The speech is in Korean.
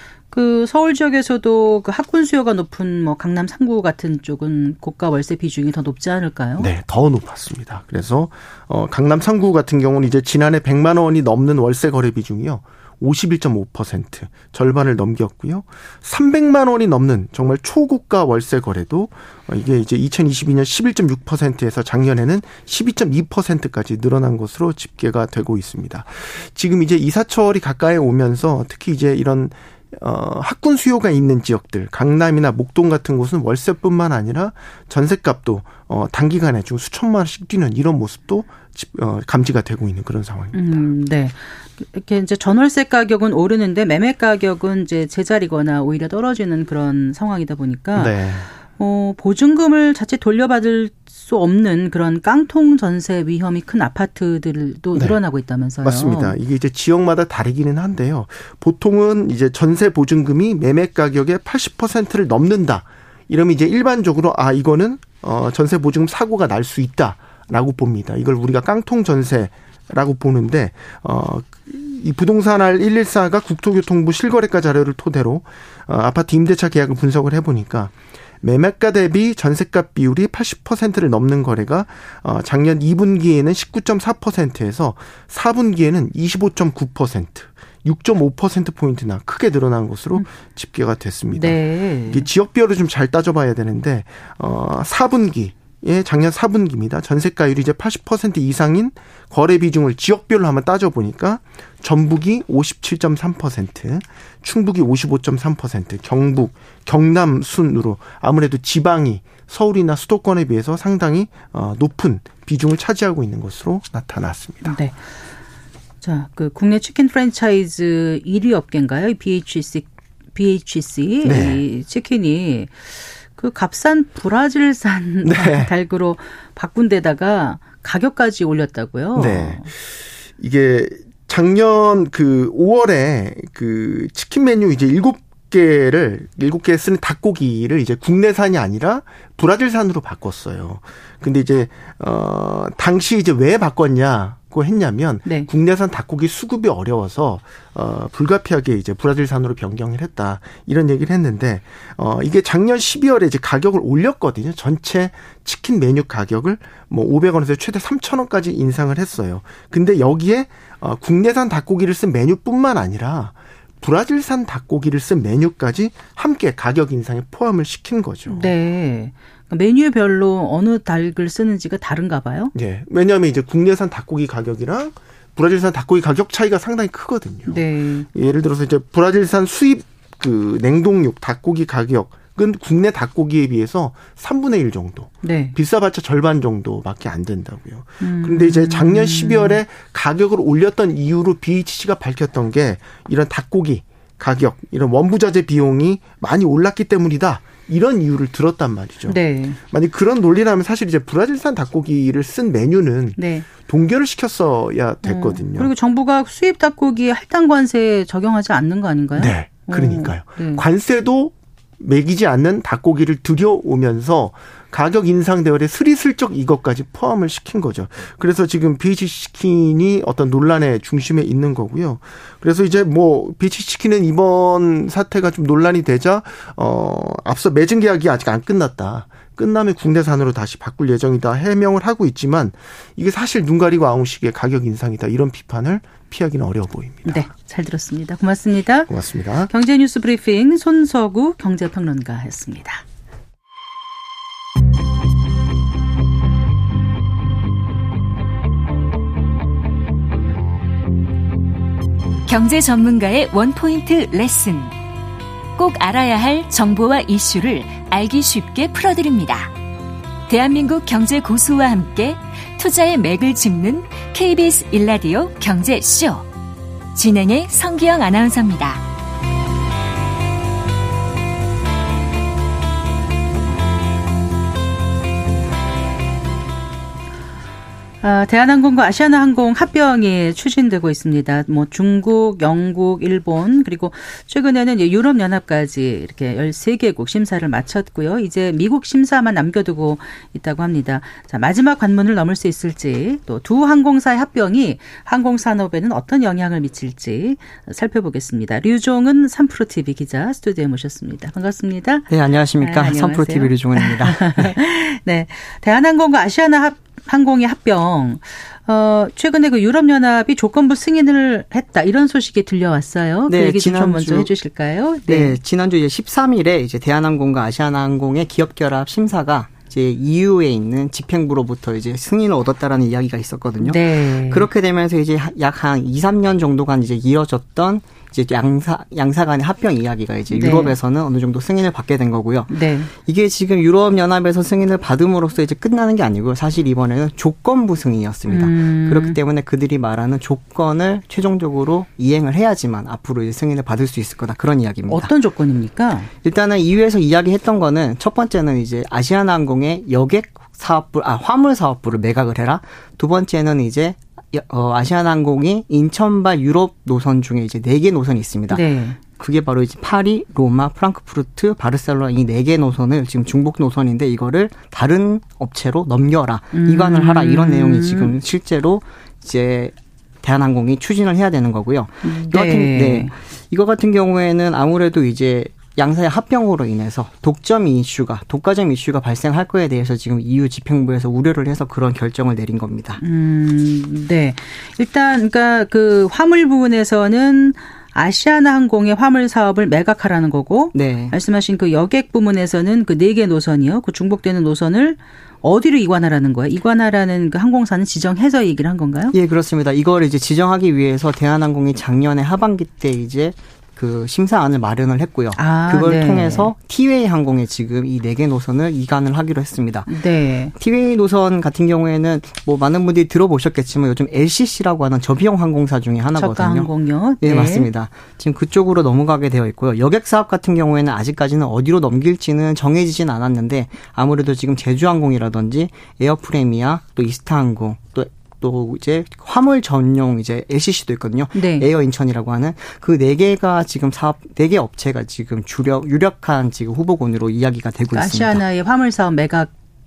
그 서울 지역에서도 그 학군 수요가 높은 뭐 강남 상구 같은 쪽은 고가 월세 비중이 더 높지 않을까요? 네, 더 높았습니다. 그래서 어 강남 상구 같은 경우는 이제 지난해 100만 원이 넘는 월세 거래 비중이요. 51.5% 절반을 넘겼고요. 300만 원이 넘는 정말 초고가 월세 거래도 어, 이게 이제 2022년 11.6%에서 작년에는 12.2%까지 늘어난 것으로 집계가 되고 있습니다. 지금 이제 이사철이 가까이 오면서 특히 이제 이런 어, 학군 수요가 있는 지역들, 강남이나 목동 같은 곳은 월세뿐만 아니라 전셋값도 어, 단기간에 좀 수천만 원씩 뛰는 이런 모습도 어, 감지가 되고 있는 그런 상황입니다. 음, 네. 이렇게 이제 전월세 가격은 오르는데 매매 가격은 이제 제자리거나 오히려 떨어지는 그런 상황이다 보니까 네. 어, 보증금을 자칫 돌려받을 수 없는 그런 깡통 전세 위험이 큰 아파트들도 네. 늘어나고 있다면서요. 맞습니다. 이게 이제 지역마다 다르기는 한데요. 보통은 이제 전세 보증금이 매매 가격의 80%를 넘는다. 이러면 이제 일반적으로 아 이거는 어 전세 보증금 사고가 날 수 있다라고 봅니다. 이걸 우리가 깡통 전세 라고 보는데 어 이 부동산 알 114가 국토교통부 실거래가 자료를 토대로 어 아파트 임대차 계약을 분석을 해 보니까 매매가 대비 전세값 비율이 80%를 넘는 거래가 어 작년 2분기에는 19.4%에서 4분기에는 25.9%. 6.5% 포인트나 크게 늘어난 것으로 음. 집계가 됐습니다. 네. 이게 지역별로 좀 잘 따져봐야 되는데 어 4분기 예, 작년 4분기입니다. 전세가율이 이제 80% 이상인 거래 비중을 지역별로 한번 따져보니까 전북이 57.3%, 충북이 55.3%, 경북, 경남 순으로 아무래도 지방이 서울이나 수도권에 비해서 상당히 어, 높은 비중을 차지하고 있는 것으로 나타났습니다. 네. 자, 그 국내 치킨 프랜차이즈 1위 업계인가요? BHC, BHC 네. 이 치킨이 그 값싼 브라질산 네. 달구로 바꾼 데다가 가격까지 올렸다고요. 네. 이게 작년 그 5월에 그 치킨 메뉴 이제 7 개를 일곱 개 쓰는 닭고기를 이제 국내산이 아니라 브라질산으로 바꿨어요. 근데 이제 어 당시 이제 왜 바꿨냐 고 했냐면 네. 국내산 닭고기 수급이 어려워서 어 불가피하게 이제 브라질산으로 변경을 했다. 이런 얘기를 했는데 어 이게 작년 12월에 이제 가격을 올렸거든요. 전체 치킨 메뉴 가격을 뭐 500원에서 최대 3,000원까지 인상을 했어요. 근데 여기에 어 국내산 닭고기를 쓴 메뉴뿐만 아니라 브라질산 닭고기를 쓴 메뉴까지 함께 가격 인상에 포함을 시킨 거죠. 네. 그러니까 메뉴별로 어느 닭을 쓰는지가 다른가 봐요. 네. 왜냐하면 이제 국내산 닭고기 가격이랑 브라질산 닭고기 가격 차이가 상당히 크거든요. 네. 예를 들어서 이제 브라질산 수입 그 냉동육 닭고기 가격 은 국내 닭고기에 비해서 3분의 1 정도. 네. 비싸봤자 절반 정도밖에 안 된다고요. 음. 그런데 이제 작년 12월에 가격을 올렸던 이유로 BHC가 밝혔던 게 이런 닭고기 가격, 이런 원부자재 비용이 많이 올랐기 때문이다. 이런 이유를 들었단 말이죠. 네. 만약 그런 논리라면 사실 이제 브라질산 닭고기를 쓴 메뉴는 네. 동결을 시켰어야 됐거든요. 음. 그리고 정부가 수입 닭고기 할당 관세 적용하지 않는 거 아닌가요? 네. 그러니까요. 오, 네. 관세도 매기지 않는 닭고기를 들여오면서 가격 인상 대열에 스리슬쩍 이것까지 포함을 시킨 거죠. 그래서 지금 비치 치킨이 어떤 논란의 중심에 있는 거고요. 그래서 이제 뭐 비치 치킨은 이번 사태가 좀 논란이 되자 어 앞서 매진 계약이 아직 안 끝났다. 끝나면 국내산으로 다시 바꿀 예정이다 해명을 하고 있지만 이게 사실 눈 가리고 아웅식의 가격 인상이다 이런 비판을 피하기는 어려워 보입니다. 네, 잘 들었습니다. 고맙습니다. 고맙습니다. 경제뉴스 브리핑 손서구 경제평론가였습니다. 경제 전문가의 원포인트 레슨. 꼭 알아야 할 정보와 이슈를 알기 쉽게 풀어드립니다. 대한민국 경제 고수와 함께 투자의 맥을 짚는 KBS 일라디오 경제쇼. 진행의 성기영 아나운서입니다. 대한항공과 아시아나항공 합병이 추진되고 있습니다. 뭐 중국, 영국, 일본 그리고 최근에는 유럽 연합까지 이렇게 13개국 심사를 마쳤고요. 이제 미국 심사만 남겨두고 있다고 합니다. 자, 마지막 관문을 넘을 수 있을지 또 두 항공사의 합병이 항공 산업에는 어떤 영향을 미칠지 살펴보겠습니다. 류종은 3프로TV 기자 스튜디오에 모셨습니다. 반갑습니다. 네, 안녕하십니까. 네, 3프로TV 류종은입니다. 네. 대한항공과 아시아나 합 항공의 합병. 어, 최근에 그 유럽연합이 조건부 승인을 했다. 이런 소식이 들려왔어요. 그 네, 그 얘기 좀 먼저 해 주실까요? 네. 네. 지난주 이제 13일에 이제 대한항공과 아시아나항공의 기업 결합 심사가 이제 EU에 있는 집행부로부터 이제 승인을 얻었다라는 이야기가 있었거든요. 네. 그렇게 되면서 이제 약 한 2, 3년 정도간 이제 이어졌던 이제 양사 양사 간의 합병 이야기가 이제 네. 유럽에서는 어느 정도 승인을 받게 된 거고요. 네. 이게 지금 유럽 연합에서 승인을 받음으로써 이제 끝나는 게 아니고요. 사실 이번에는 조건부 승인이었습니다. 음. 그렇기 때문에 그들이 말하는 조건을 최종적으로 이행을 해야지만 앞으로 이제 승인을 받을 수 있을 거다 그런 이야기입니다. 어떤 조건입니까? 일단은 이유에서 이야기했던 거는 첫 번째는 이제 아시아나항공의 여객 사업부, 아, 화물 사업부를 매각을 해라. 두 번째는 이제 어, 아시아나항공이 인천발 유럽 노선 중에 이제 네 개 노선이 있습니다. 네. 그게 바로 이제 파리, 로마, 프랑크푸르트, 바르셀로나 이 네 개 노선을 지금 중복 노선인데 이거를 다른 업체로 넘겨라, 음. 이관을 하라 이런 내용이 지금 실제로 이제 대한항공이 추진을 해야 되는 거고요. 네. 이거 같은 네. 이거 같은 경우에는 아무래도 이제 양사의 합병으로 인해서 독점 이슈가 독과점 이슈가 발생할 거에 대해서 지금 EU 집행부에서 우려를 해서 그런 결정을 내린 겁니다. 음, 네. 일단 그러니까 그 화물 부분에서는 아시아나 항공의 화물 사업을 매각하라는 거고 네. 말씀하신 그 여객 부문에서는 그 네 개 노선이요. 그 중복되는 노선을 어디로 이관하라는 거예요? 이관하라는 그 항공사는 지정해서 얘기를 한 건가요? 예, 그렇습니다. 이걸 이제 지정하기 위해서 대한항공이 작년에 하반기 때 이제 그 심사안을 마련을 했고요. 아, 그걸 네. 통해서 티웨이 항공에 지금 이 네 개 노선을 이관을 하기로 했습니다. 네. 티웨이 노선 같은 경우에는 뭐 많은 분들이 들어보셨겠지만 요즘 LCC라고 하는 저비용 항공사 중에 하나거든요. 항공요. 네. 네, 맞습니다. 지금 그쪽으로 넘어가게 되어 있고요. 여객 사업 같은 경우에는 아직까지는 어디로 넘길지는 정해지진 않았는데 아무래도 지금 제주항공이라든지 에어프레미아 또 이스타항공 또 또 이제 화물 전용 이제 LCC도 있거든요. 네. 에어 인천이라고 하는 그 네 개가 지금 사업 네 개 업체가 지금 주력 유력한 지금 후보군으로 이야기가 되고 있습니다. 아시아나의 화물 사업 매각